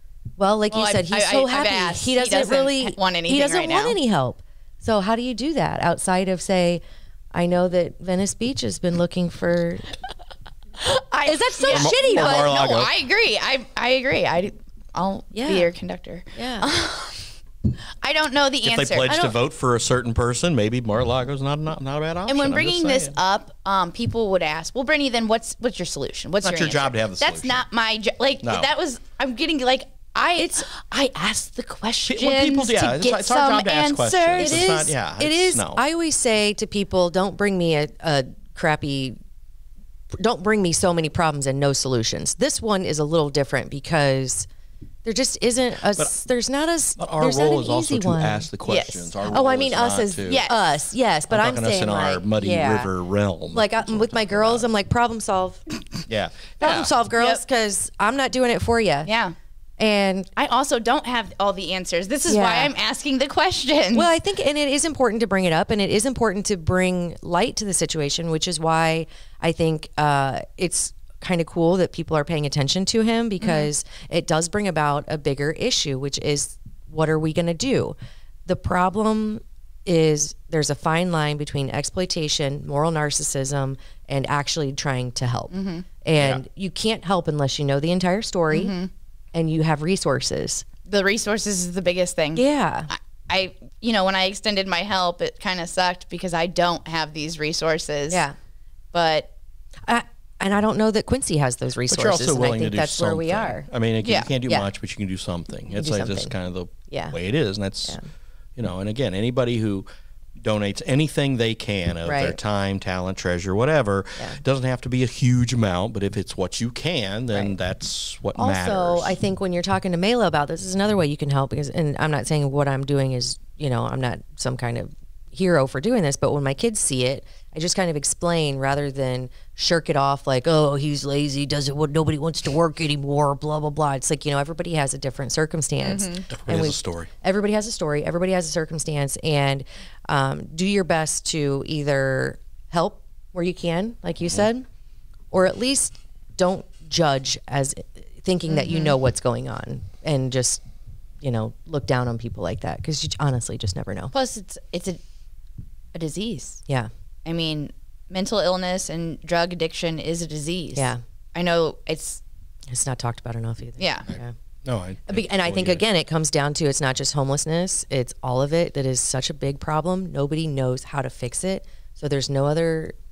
Well, like you said, he's I- so happy. He He doesn't, doesn't really want any. He doesn't right want now. any help. So how do you do that outside of say, I know that Venice Beach has been looking for I I, Is that so yeah. shitty? or But No, I agree. I I agree. I I'll Yeah. be your conductor. yeah. I don't know the If answer. they pledge to vote for a certain person, maybe Mar-a-Lago's not not, not a bad option. And when bringing this up, um, people would ask, "Well, Brittany, then what's what's your solution? What's Not your, your answer?" job to have the solution? That's solution. not my job. Like No. that was. I'm getting like I. It's- I asked the questions when people, yeah, to it's, get it's our some job to ask answers. questions. It it's is. Not, yeah, it is. No. I always say to people, don't bring me a, a crappy. Don't bring me so many problems and no solutions. This one is a little different because there just isn't a. s- there's not a. s- But our there's role not an is also to one. ask the questions. Our Oh, role I is mean us as to- Yes. us, yes. But I'm I'm, talking us saying in our like, muddy yeah. river realm. Like I, with my girls, I'm like problem solve, yeah, problem yeah. solve, girls, Yep. because I'm not doing it for you. Yeah. And I also don't have all the answers. This is why I'm asking the questions. Well, I think, and it is important to bring it up, and it is important to bring light to the situation, which is why I think uh, it's kind of cool that people are paying attention to him mm-hmm. because it does bring about a bigger issue, which is what are we going to do? The problem is there's a fine line between exploitation, moral narcissism, and actually trying to help. Mm-hmm. And you can't help unless you know the entire story mm-hmm. And you have resources. the resources is the biggest thing. Yeah. I, I, you know, when I extended my help, it kind of sucked because I don't have these resources. Yeah. But I, and I don't know that Quincy has those resources. But you're also and willing I think to do that's something. where we are. I mean, again, Yeah. you can't do Yeah. much, but you can do something. It's do like just kind of the Yeah. way it is, and that's you know. And again, anybody who donates anything they can of their time, talent, treasure, whatever, doesn't have to be a huge amount, but if it's what you can, then that's what Also, matters. Also, I think when you're talking to Mela about this, is another way you can help because, and I'm not saying what I'm doing is, you know, I'm not some kind of hero for doing this, but when my kids see it, I just kind of explain rather than shirk it off like, oh, he's lazy, does it what nobody wants to work anymore, blah blah blah. It's like you know, everybody has a different circumstance. Mm-hmm. Everybody has a story. Everybody has a story. Everybody has a circumstance, and um, do your best to either help where you can, like you said, or at least don't judge as thinking that you know what's going on and just you know look down on people like that because you honestly just never know. plus, it's it's a a disease. Yeah, I mean, mental illness and drug addiction is a disease. Yeah. I know it's it's not talked about enough either. yeah. Yeah. No, I, Be- And I think again, it comes down to it's not just homelessness; it's all of it that is such a big problem. Nobody knows how to fix it, so there's no other,